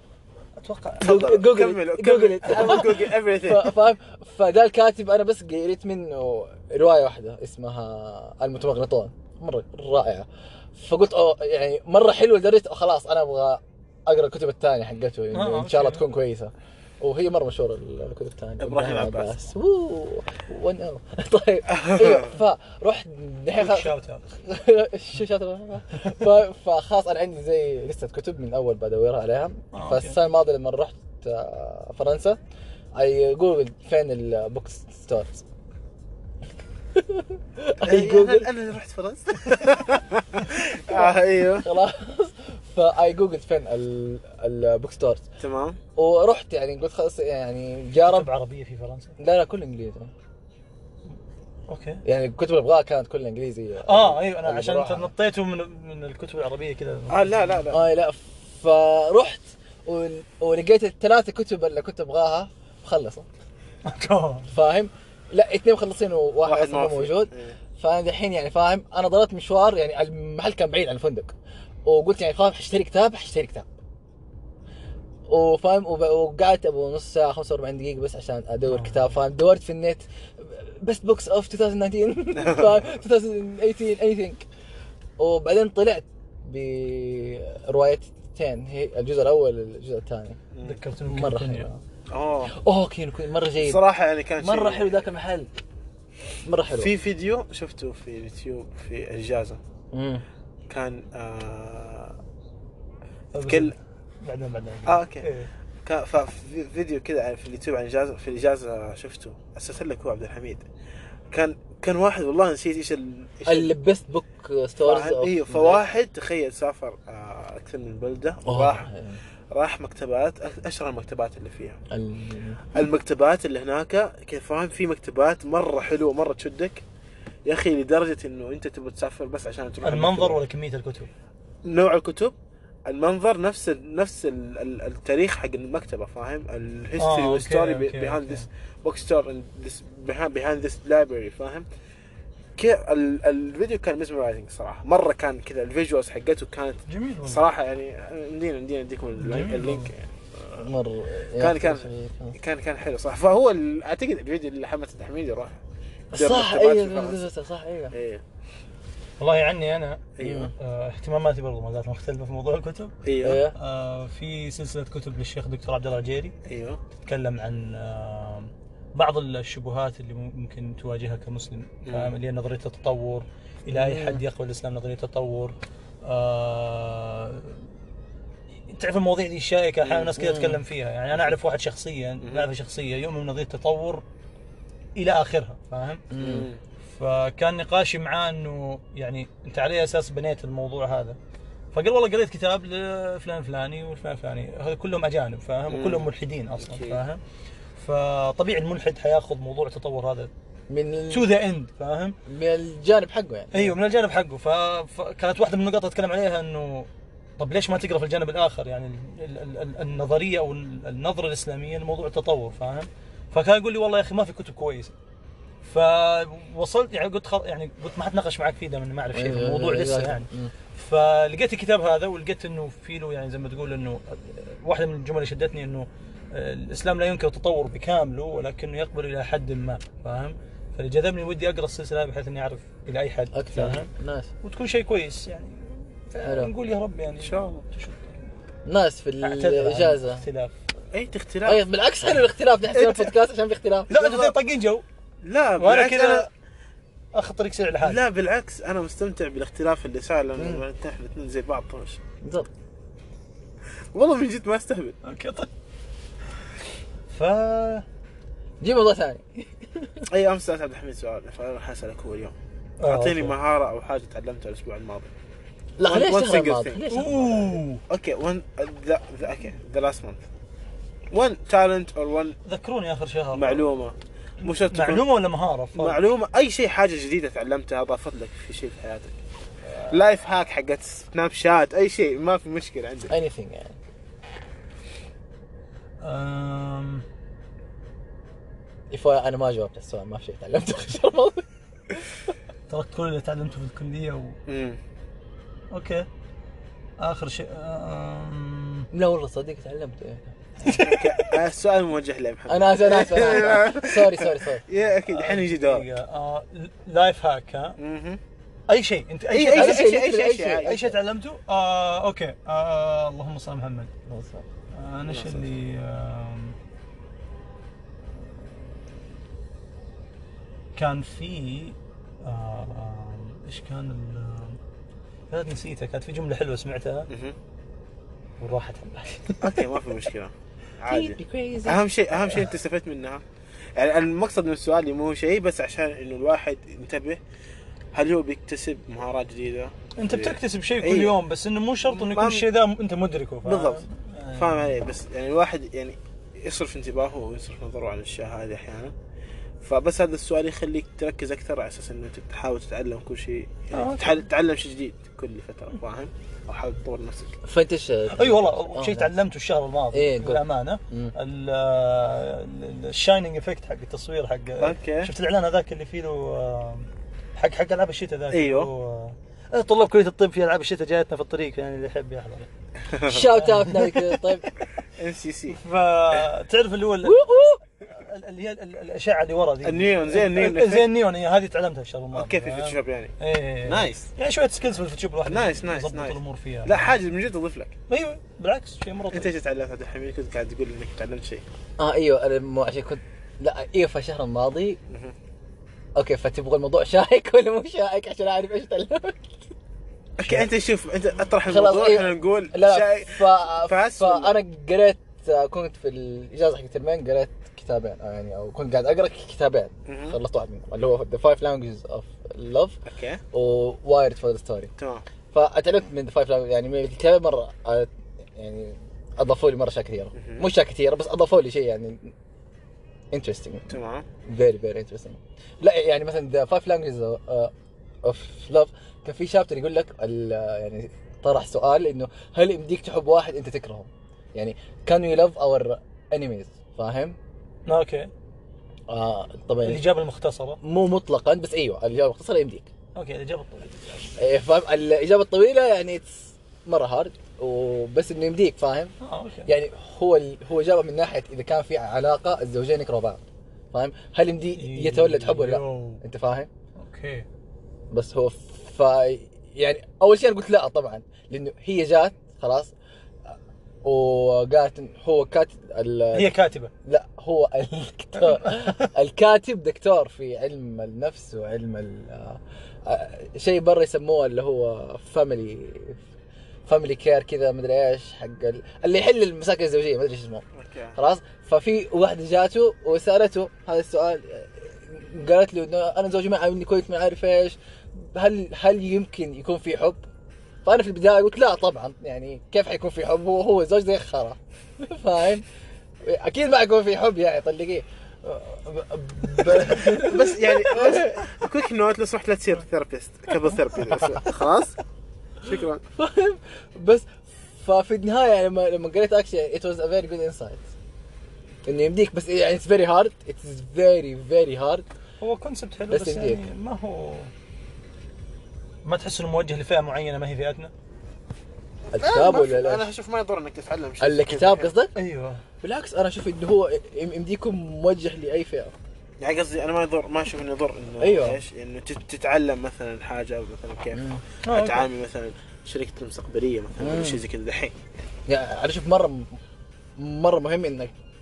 أتوقع جوجل كمل جوجل جوجل فاهم؟ فده الكاتب أنا بس قريت منه رواية واحدة اسمها المتمغنطون. مرة رائعة. فقلت أوه يعني مرة حلوة لدرجة خلاص أنا أبغى أقرأ الكتب الثانية حقته يعني آه، ان شاء الله. تكون كويسة. وهي مرة مشهورة الكتب الثانية. إبراهيم عباس. ووو 1 أو. طيب. أيوه فرحت دحين خلاص شاوت فخلاص أنا عندي زي لستة كتب من أول بدورها عليها. آه،. فالسنة الماضية لما رحت آه، فرنسا اي جوجل فين البوك ستورز أي جوجل؟ أنا اللي رحت فرنسا. آه أيوه. خلاص. فاي جوجل فين ال- البوك ستورز تمام. ورحت يعني قلت خلاص يعني جرب كتب عربية في فرنسا؟ لا لا كل إنجليزي. أوكي. يعني الكتب اللي ابغاها كانت كلها انجليزي آه أيوه أنا عشان انت. نطيته من من الكتب العربية كذا آه لا لا لا. آه لا. فرحت ول- ولقيت الثلاثة كتب اللي كنت أبغاها مخلصة. فاهم؟ لا اثنين مخلصين وواحد واحد ما. موجود إيه. فأنا دحين يعني فاهم أنا ضربت مشوار يعني المحل كان بعيد عن الفندق وقلت يعني فاهم حشتري كتاب حشتري كتاب وفاهم وقعدت أبو نص ساعة 45 دقيقة بس عشان أدور آه. كتاب فاهم دورت في النت بيست بوكس اوف 2019 فاهم 2018 اني ثينك وبعدين طلعت بروايتين هي الجزء الأول والجزء الثاني ذكرتني مرة بكرتوني. حلو أوه اوه كينو كوين مرة جيد. صراحة يعني كان مرة حلو ذاك المحل. مرة حلو. في فيديو شفته في اليوتيوب في إجازة. كان آه كل بعدين بعدين آه أوكي. إيه. كان فيديو كذا في اليوتيوب عن اجازه في الإجازة شفته. ارسل لك هو عبد الحميد. كان كان واحد والله نسيت إيش ال... إيش ال- البيست بوك ستورز؟ أيوه فواحد تخيل سافر آه أكثر من بلدة وراح راح مكتبات أشهر المكتبات اللي فيها. المكتبات اللي هناك كيف فاهم في مكتبات مرة حلوة مرة تشدك. يا أخي لدرجة إنه أنت تبغى تسافر بس عشان تروح المنظر. ولا كمية الكتب؟ نوع الكتب. المنظر نفس ال نفس ال ال التاريخ حق المكتبة فاهم؟ الهيستوري والستوري store and this behind behind this library فاهم؟ الفيديو كان ميزمرايزنج صراحة. مرة كان كذا الفيجوالز حقته كانت جميل والله. صراحة يعني مدينا مدينا نديكم اللينك, يعني. مره كان- كان- كان. كان حلو صح فهو ال- أعتقد الفيديو اللي حمد الحميد يروح دير صح أيوه. صح أيوه إيه. والله عني أنا أيوه آه، اهتماماتي برضو ما زالت مختلفة في موضوع الكتب. أيوه آه، في سلسلة كتب للشيخ دكتور عبد الله العجيري أيوه تتكلم عن آه، بعض الشبهات اللي ممكن تواجهها كمسلم فاهم اللي هي نظرية التطور. إلى أي حد يقبل الإسلام نظرية التطور؟ آه، تعرف المواضيع دي الشائكه أحيانا الناس كذا تتكلم فيها. يعني أنا أعرف واحد شخصيا اعرفه شخصية يؤمن بنظرية التطور إلى آخرها فاهم؟ فكان نقاشي معاه إنه يعني أنت على أي أساس بنيت الموضوع هذا؟ فقال والله قريت كتاب لفلان فلاني وفلان فلاني. هذول كلهم أجانب فاهم. وكلهم ملحدين أصلا. فاهم؟ فطبيعي الملحد حياخذ موضوع التطور هذا من تو ذا اند فاهم؟ من الجانب حقه يعني. أيوه من الجانب حقه. ف... فكانت واحدة من النقاط أتكلم عليها إنه طب ليش ما تقرأ في الجانب الآخر؟ يعني ال... ال... ال... النظرية أو النظرة الإسلامية لموضوع التطور فاهم؟ فكان يقول لي والله يا أخي ما في كتب كويسة. فوصلت يعني قلت خل... يعني قلت ما حتناقش معك فيه دام إني ما أعرف شيء في أيوة، الموضوع أيوة، لسه أيوة. يعني. فلقيت الكتاب هذا ولقيت إنه في له يعني زي ما تقول إنه واحدة من الجمل اللي شدتني إنه الإسلام لا ينكر التطور بكامله ولكنه يقبل إلى حد ما فاهم؟ فاللي جذبني ودي أقرأ السلسلة هذه بحيث إني أعرف إلى أي حد أكثر. فاهم؟ ناس وتكون شيء كويس يعني. حلو. نقول يا رب يعني إن شاء الله. ناس في الإجازة. الاختلاف. أي اختلاف. اي بالعكس حلو الاختلاف. نحن نسوي البودكاست عشان في اختلاف. لا أنتوا طاقين جو. لا وأنا بالعكس كذا أنا- اخذ طريق سريع لحالي. لا بالعكس أنا مستمتع بالاختلاف اللي صار لما مم. إحنا الاثنين زي بعض طوش بالضبط. والله من جد ما أستهبل. أوكي طيب. ف جيب موضوع ثاني. اي امس سألت عبد الحميد سؤال فأنا راح أسألك هو اليوم. آه، أعطيني. مهارة أو حاجة تعلمتها الأسبوع الماضي. لا One- ليش one الشهر single thing. أوكي one ذا أوكي لاست مانث one talent or one ذكروني آخر شهر معلومة. مو شرط معلومة ولا مهارة؟ فرق. معلومة. أي شيء حاجة جديدة تعلمتها اضافت لك في شيء في حياتك. لايف هاك حقت سناب شات أي شيء ما في مشكلة عندك. Anything يعني. إفا أنا ما جاوبت السؤال ما في شيء تعلمته في الشهر الماضي تركت كل اللي تعلمته في الكلية و... أوكي آخر شيء أم... لا والله صدق تعلمت إيه. آه، السؤال موجه لمحمد أنا آسف أنا آسف. سوري سوري سوري يا أكيد الحين يجي دور دقيقة. آه... لايف هاك ها. أي شيء أنت أي اي شيء أي أي شيء أي شيء أي شيء. أي تعلمته؟ آه... أوكي آه... اللهم صل على محمد آه... أنا إيش. اللي آم، كان في آه... إيش كان ال... كانت نسيتها كانت في جملة حلوة سمعتها. وراحت. عن بالي أوكي ما في مشكلة. عادي. أهم شيء أهم شيء أنت استفدت منها. يعني المقصد من السؤال مو شيء بس عشان إنه الواحد ينتبه هل هو بيكتسب مهارات جديدة؟ أنت بتكتسب شيء كل إيه. يوم بس إنه مو شرط إنه يكون الشيء ذا أنت مدركه فاهم؟ بالضبط. آه. فاهم علي؟ بس يعني الواحد يعني يصرف انتباهه ويصرف نظره عن الأشياء هذه أحيانا. فبس هذا السؤال يخليك تركز أكثر على أساس إنه تحاول تتعلم كل شيء. آه، يعني. تحل- تتعلم شيء جديد كل فترة فاهم؟ أو حاول تطور نفسك. فأنت إيش أي والله آه، شيء تعلمته الشهر الماضي إيه، مم. الشايننج افكت حق التصوير حق أوكي. شفت الإعلان هذاك اللي فيه له آه، حق حق ألعاب الشتاء ذاك. اللي هو، آه، طلاب كلية الطب في ألعاب الشتاء جايتنا في الطريق يعني اللي يحب يحضر. شاوت اوت طيب. ام سي سي فتعرف اللي هو اللي هي ال- ال- الأشعة اللي ورا ذي. النيون، زي النيون ال- زي النيون هي هذه تعلمتها الشهر الماضي أوكي في فاهم؟ الفوتوشوب يعني؟ إيه نايس. يعني شوية سكيلز في الفوتوشوب الواحد نايس، نايس، نايس. الأمور فيها. لا حاجة من جد تضيف لك. أيوه بالعكس شيء مرة أنت طيب. إيش تعلمت عبد الحميد؟ كنت قاعد تقول إنك تعلمت شيء. آه إيوه أنا مو عشان كنت لا إيوه في الشهر الماضي. أوكي فتبغى الموضوع شائك ولا مو شائك عشان أعرف إيش تعلمت؟ أوكي أنت شوف أنت أطرح الموضوع. إحنا نقول لا شيء ف... فانا قريت كنت في الإجازة حق ترمين قريت كتابين أو يعني أو كنت قاعد أقرأ كتابين. خلصت واحد منهم اللي هو The Five Languages of Love أوكي و Wired for the Story تمام فأتعلمت من Five Languages يعني من الكتابين مرة يعني أضافوا لي مرة أشياء كثيرة. مو أشياء كثيرة بس أضافوا لي شيء يعني interesting تمام فيري فيري انترستنج لا يعني مثلا ذا فايف لانجويز اوف لاف كان في شابتر يقول لك يعني طرح سؤال إنه هل يمديك تحب واحد أنت تكرهه؟ يعني كان يو لاف اور انيميز فاهم؟ أوكي. آه طبعا. الاجابه المختصرة. مو مطلقا بس أيوه الاجابه المختصرة يمديك. أوكي الاجابه الطويلة. إيه، فاهم؟ الإجابة الطويلة يعني مرة هارد وبس إنه يمديك فاهم؟ آه أوكي. يعني هو ال... هو جابها من ناحية إذا كان في علاقة الزوجين يكرهوا بعض فاهم؟ هل يمدي يتولد حب ولا لا؟ يو. أنت فاهم؟ أوكي. بس هو ف يعني أول شيء أنا قلت لا طبعا لأنه هي جات خلاص وقالت هو كاتب ال... هي كاتبة. لا هو الدكتور. الكاتب دكتور في علم النفس وعلم ال... آه، شيء برا يسموه اللي هو فاميلي فاميلي كير كذا مدري إيش حق ال... اللي يحل المشاكل الزوجية ما أدري إيش اسمه. أوكي. خلاص؟ ففي واحدة جاته وسألته هذا السؤال قالت له إنه أنا زوجي ما عاملني كويس ما عارف إيش. هل هل يمكن يكون في حب؟ فأنا في البداية قلت لا طبعا يعني كيف حيكون في حب؟ هو هو زوج زي الخرا فاهم؟ أكيد ما حيكون في حب يعني طلقيه. بس يعني بس كويك نوت لو سمحت لا تصير ثيرابيست كبل ثيرابي خلاص؟ شكرا. بس ففي النهاية يعني لما لما قريت اكشلي ات واز ا فيري جود انسايت إنه يمديك بس يعني اتس فيري هارد اتس فيري فيري هارد هو كونسبت حلو بس بس. يعني ما هو ما تحس إنه موجه لفئة معينة ما هي فئتنا؟ الكتاب ولا لا؟ أنا أشوف ما يضر انك تتعلم شيء الكتاب قصدك؟ أيوه بالعكس أنا أشوف إنه هو يم- يمديكم موجه لأي فئة يعني قصدي أنا ما يضر ما أشوف إنه يضر إنه أيوة. إيش إنه تت- تتعلم مثلا حاجة مثلا كيف. آه، أوكي. تعامل مثلا شركتك المستقبليه مثلا مم. ولا شيء زي كذا دحين يعني أنا أشوف مرة مرة مهم إنك